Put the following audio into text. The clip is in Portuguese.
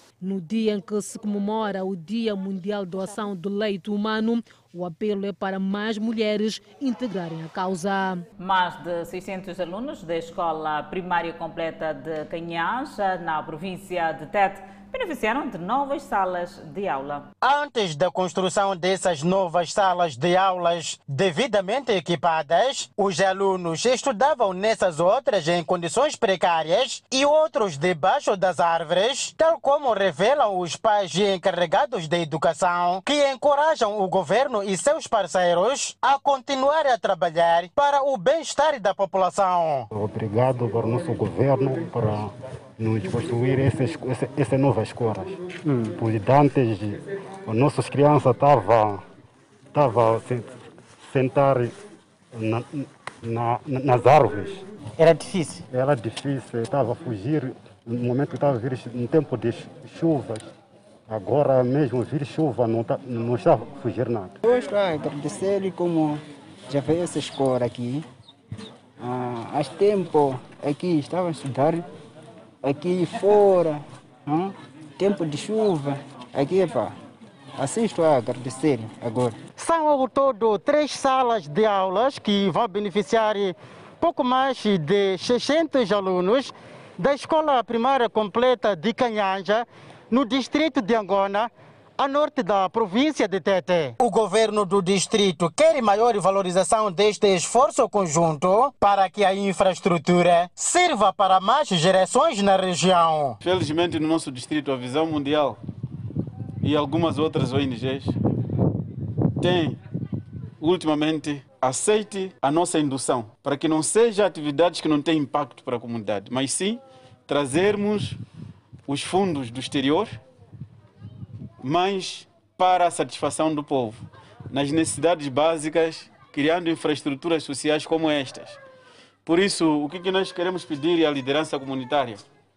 No dia em que se comemora o Dia Mundial de Doação do Leite Humano, o apelo é para mais mulheres integrarem a causa. Mais de 600 alunos da Escola Primária Completa de Canhãs, na província de Tete, beneficiaram de novas salas de aula. Antes da construção dessas novas salas de aulas devidamente equipadas, os alunos estudavam nessas outras em condições precárias e outros debaixo das árvores, tal como revelam os pais e encarregados de educação, que encorajam o governo e seus parceiros a continuar a trabalhar para o bem-estar da população. Obrigado para o nosso governo para nos construir essas, essas novas escolas. Hum. Porque antes, as nossas crianças estavam tava sentar na, na, nas árvores. Era difícil? Era difícil, estava a fugir, no momento que estava a vir no tempo de chuvas. Agora mesmo vir chuva não, tá, não está a fugir nada. Eu estou a agradecer como já veio essa escola aqui. Ah, há tempo aqui estava a estudar aqui fora, hein? tempo de chuva, aqui pá. Estou a agradecer agora. São ao todo três salas de aulas que vão beneficiar pouco mais de 600 alunos da Escola Primária Completa de Canhanja, no distrito de Angona, a norte da província de Tete. O governo do distrito quer maior valorização deste esforço conjunto para que a infraestrutura sirva para mais gerações na região. Felizmente, no nosso distrito, a Visão Mundial e algumas outras ONGs têm ultimamente aceite a nossa indução para que não sejam atividades que não têm impacto para a comunidade, mas sim trazermos os fundos do exterior mas para a satisfação do povo, nas necessidades básicas, criando infraestruturas sociais como estas. Por isso, o que nós queremos pedir à liderança comunitária?